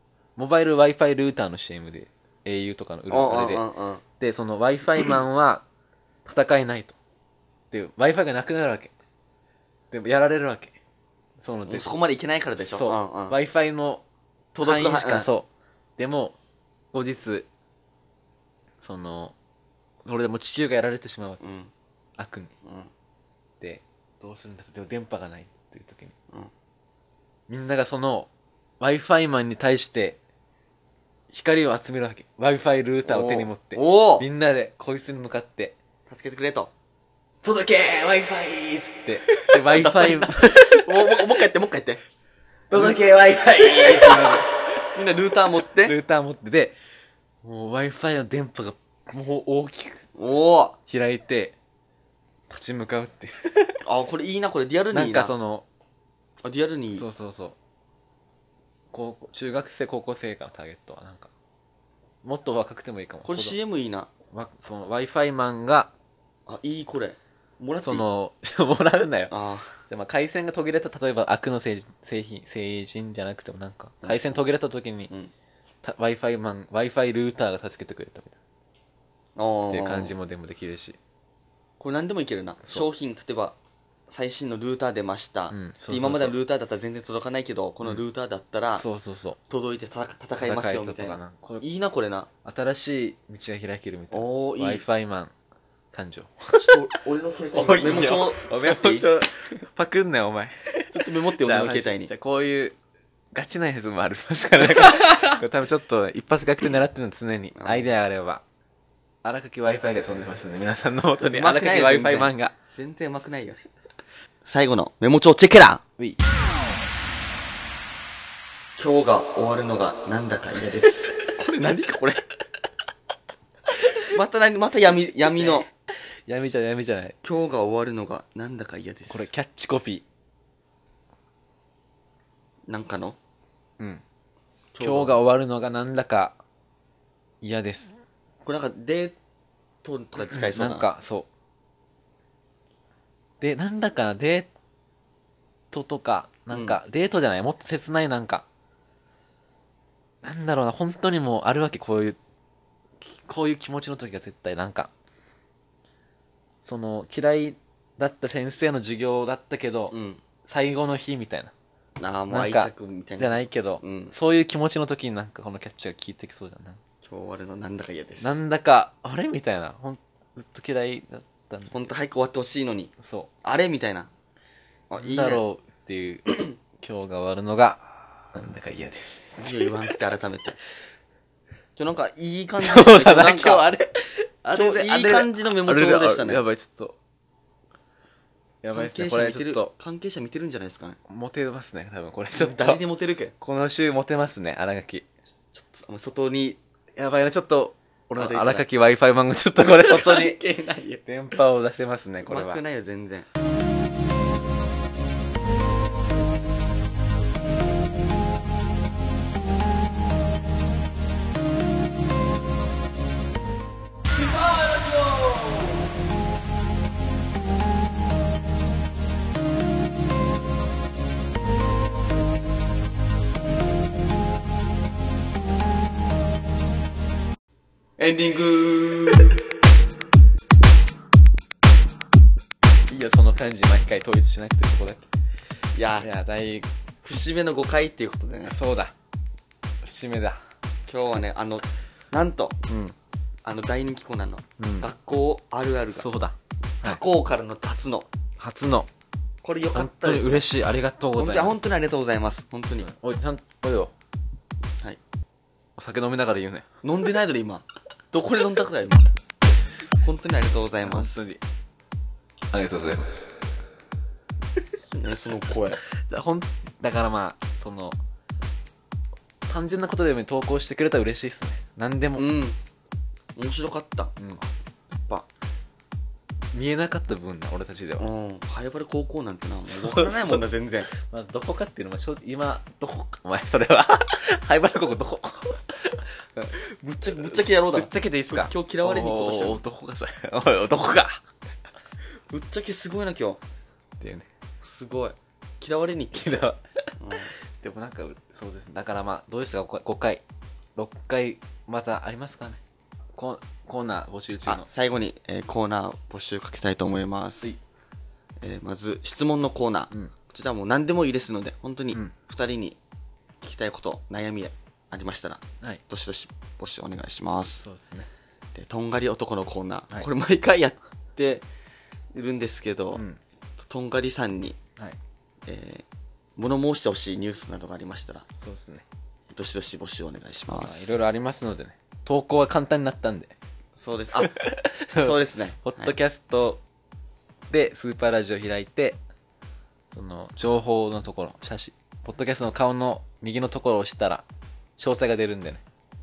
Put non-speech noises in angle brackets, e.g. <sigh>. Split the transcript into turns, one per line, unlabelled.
モバイル Wi-Fi ルーターの CM で、au とかの売るあれ
う
で、
んうんうん
で、その Wi-Fi マンは戦えないと。で、Wi-Fi がなくなるわけ。でも、やられるわけ。その、
もう
で
そこまでいけないからでしょ
そう、
んん
Wi-Fi の
届く
範囲しか、
うん
そう。でも、後日、その、それでもう地球がやられてしまうわけ。
うん
悪に。
うん
で、どうするんだでも電波がないっていう時に。
うん
みんながその、Wi-Fi マンに対して、光を集めるわけ。Wi-Fi ルーターを手に持って。
おお
みんなで、こいつに向かって、
助けてくれと
届け !Wi-Fi! つって、で Wi-Fi、
おもうもうもう一回やってもう一回やって
届け Wi-Fi! ってなる
みんなルーター持って
ルーター持ってで、もう Wi-Fi の電波が、もう大きく
おお
開いて、立ち向かうってい
あこれいいなこれリアル
う。
に
ないん
い
か
な
その、
あリアルにいい
そうそうそう。高校、中学生、高校生がターゲットは、なんか、もっと若くてもいいかも。
これ
ほど
CM いいな
わその Wi-Fi マンが、
あいいこれもらって
そ
いい
の、 <laughs> もらうなよ。
あ
じゃあまあ回線が途切れた、例えば悪の製製品、製品じゃなくてもなんか、回線途切れた時に
ー、うん
た Wi-Fi マン、Wi-Fi ルーターが助けてくれたみたい
あ
な。っていう感じ
も
もでもできるし。
これ何でもいけるな
そ
商品例えば最新のルーター出ました
うんそうそうそう
で今までのルーターだったら全然届かないけどこのルーターだったら
そうそうそう。
届いて戦戦います
戦
よみ
とか
たい
な
なん
かこれ
いいなこれな
新しい道が開けるみたいな。
おーいい
Wi-Fi マン誕生。
ちょっと俺の携帯メモ帳使
メ
ってい
モ
いちょ
帳、パクんなよ、お前。
っとメモって
じ
俺
ゃあ
の携帯に
じゃあこういう、ガチなやつもありますから
<laughs>
ね。これ多分ちょっと、一発逆転狙ってるの常に、アイデアがあれば、荒垣 Wi-Fi で飛んでますんで、皆さんの元に
うま
荒
くない
垣
よ
Wi-Fi
全然
漫画。
全然うまくないよ。最後のメモ帳チェ
<laughs>
ケラ
うい
今日が終わるのがなんだか嫌です。これ何かこれ。また何また闇、闇の。
闇じゃ闇じゃない。
今日が終わるのがなんだか嫌です。
これ、キャッチコピ
なんかの
ー。うん。
今日が
今日が終わるのがなんだか、嫌です。
これなんかデートとか使えそう
な
だな。
ん。か、そう。で、なんだかな、デートとか、なんか、デートじゃない、もっと切ないなんか、なんだろうな、本当にもうあるわけ、こういう、きこういう気持ちの時が絶対なんか、その、嫌いだった先生の授業だったけど、
うん。
最後の日みたいな、
ああ、もう愛
なんか
着みたいな。
じゃないけど、
うん
そういう気持ちの時になんかこのキャッチが効いてきそうじゃない。
今日終わるのなんだか嫌です。
なんだか、あれみたいな、ほん、ずっと嫌いだったんだ。
ほんと早く終わってほしいのに。
そう。
あれみたいな。あ、いいね。
だろうっていう、今日が終わるのが、なんだか嫌です。
いいよ言わんくて改めて。今日なんかいい感じで
そうだ <laughs> な、
な
今
ん
日
か
あれ、あれ
今日いい感じのメモ帳でした
あれ
ね
あやばい、ちょっと。やばいっすね。こ
関係者
れ
見て
ちょ
る
っと、
関係者見てるんじゃないですかね。
モテますね。多分これちょっと、
誰でモテるけ。
この週モテますね、荒垣。
ちょっと、あの外に、
やばいな、ちょっと、俺
悪い
の
から
荒垣 Wi-Fi 漫画、ちょっとこれ外に
関係ないよ。
電波を出せますね、こ
う
れ
ま
は
く。ないよ、全然。エンディング
いいよ、その感じ、毎回統一しなくて、そこだ
いや
け。い、や、大、
節目の5回っていうことでね、
そうだ。節目だ。
今日はね、あの、なんと、
うん。
あの大人気コーナーの、
うん。
学校あるあるが、
そうだ。
他校からの脱の、
初の、
これ良かっ
本
た
当に
です、ね。
嬉しい。ありがとうご
本当
ざい
に、
ます。
本当にありがとうございます。本当に。
おい、ちゃんと、おいよ。
はい。
お酒飲みながら言うね。
飲んでないので今。どこで飲んだかだよ、今。本当にありがとうございま
本
す。
当に。ありがとうございます。
ね、その声。
じゃあほん、だからまあ、その、単純なことでも投稿してくれたら嬉しいっすね。何でも。
うん。面白かった。や
うん
っぱ。
見えなかった分な、俺たちでは。
うん。早原高校なんてな、もうわからないもんな、全然。
まあ、どこかっていうのは、正直、今、どこか、お前、それ <laughs> は。灰原高校どこ
ぶっちゃけ、ぶっちゃけやろうだ
ぶっ
な
ち。ゃけでいいっすか
今日嫌われに行こうとしてる
おーおーどこかそれ。おい、おいどこか
ぶっちゃけすごいな、今
っ
日。
ていうね。
すごい。嫌われに来て
けど、
うん
でもなんか、そうです。だからまあ、どうですか、5回、6回、またありますかね。コーコーナー募集中
あ
の。
最後に、えーコーナー募集かけたいと思います、
はい
えーまず質問のコーナー、
うん
こちらはもう何でもいいですので本当に
う
2
ん
人に聞きたいこと悩みありましたら
はい。
どしどし募集お願いします
そうですね。
でとんがり男のコーナー、
はい
これ毎回やってるんですけど、
うん。
とんがりさんに、
はい。
えー物申してほしいニュースなどがありましたら
そうですね。
どしどし募集お願いしま
まあ、
す
いろいろありますのでね。投稿は簡単になったんで。
そうです
<laughs>
あそうですね
ポッドキャストでスーパーラジオ開いて、その、情報のところ、写真、ポッドキャストの顔の右のところを押したら、詳細が出るんでね。